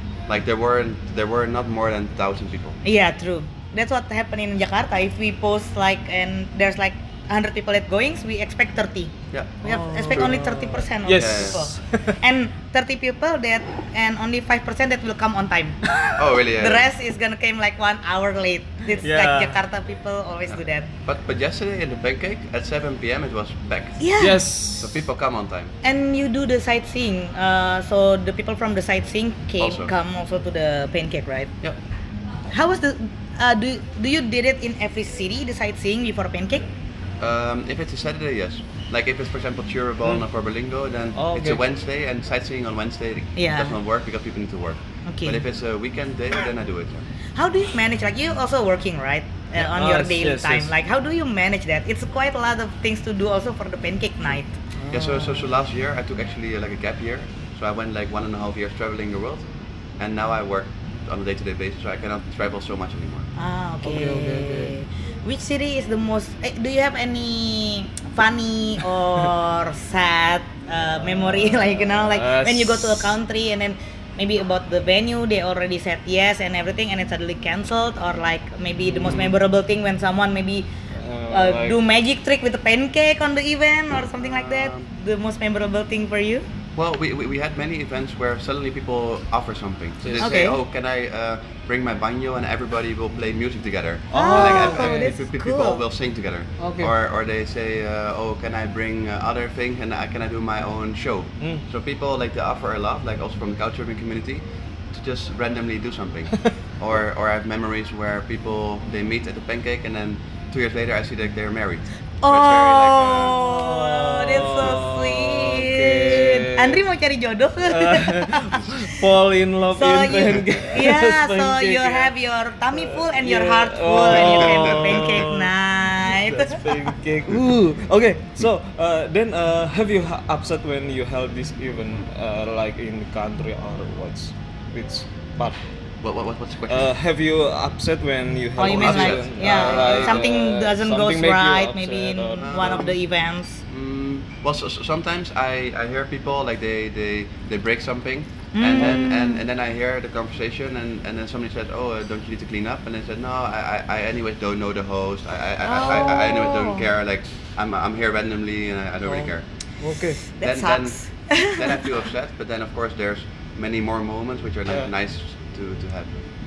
Like there weren't there were not more than thousand people. yeah true. That's what happened in Jakarta. If we post like and there's like 100 people at goings, we expect 30. Yeah. We have expect only 30 percent of Yes. the people, and 30 people that and only 5 percent that will come on time. Oh really? Yeah. The rest is gonna come like one hour late. It's Yeah. like Jakarta people always do that. But but yesterday in the pancake at 7 p.m. it was packed. Yeah. Yes. So people come on time. And you do the sightseeing, uh, so the people from the sightseeing came Also. come also to the pancake, right? Yeah. How was the uh, do do you did it in every city the sightseeing before pancake? Um, if it's a Saturday, yes. Like if it's for example Chirabon Hmm. or Borbolingo, then Oh, it's a okay. Wednesday and sightseeing on Wednesday Yeah. does not work because people need to work. Okay. But if it's a weekend day, then I do it. yeah. How do you manage? Like you also working right uh, on Ah, your yes, daily yes, time. yes. Like how do you manage that? It's quite a lot of things to do also for the pancake night. Yeah, so, so, so last year I took actually uh, like a gap year. So I went like one and a half years traveling the world. And now I work on a day to day basis, so I cannot travel so much anymore. Ah, okay. Okay, okay, okay. Which city is the most? eh, do you have any funny or sad uh, memory? like you know, like Uh, when you go to a country and then maybe about the venue they already said yes and everything and it suddenly cancelled or like maybe the most memorable thing when someone maybe uh, Hmm. Uh, like- do magic trick with a pancake on the event or something like that. Um, Uh, The most memorable thing for you? Well, we, we, we had many events where suddenly people offer something. So they Yes. Okay. say, oh, can I uh, bring my banjo and everybody will play music together. Oh, So, like, okay. that's pe- pe- cool. People will sing together. Okay. Or, or they say, uh, oh, can I bring uh, other things and I, can I do my own show? Mm. So people like they offer a lot, like also from the couchsurfing community, to just randomly do something. or, or I have memories where people, they meet at the pancake and then two years later I see that they're married. So it's very like, uh, Oh, that's so Oh, sweet. okay. Uh, Andri mau cari jodoh. fall in love so in you, pancake. yeah, so Pancake, you yeah. have your tummy full and your Yeah. heart full, and you have your Oh. pancake night. That's pancake. Ooh. Okay. So uh, then, uh, have you ha- upset when you held this event, uh, like in country or what's which part? what, what, what's the question? Uh, have you upset when you Oh, held you mean this like, event? yeah, Uh, like, something uh, doesn't something go make you right, maybe in upset or- one of the events. Mm, well, so, so sometimes I, I hear people like they they, they break something, Mm. and then and, and then I hear the conversation, and, and then somebody says, oh, uh, don't you need to clean up? And I said, no, I I, I anyways don't know the host. I I, I, I, I anyways Oh. don't care. Like I'm, I'm here randomly, and I, I don't really care. Okay. That then, sucks. Then, then I feel upset, but then of course there's many more moments which are like Yeah. nice to, to have.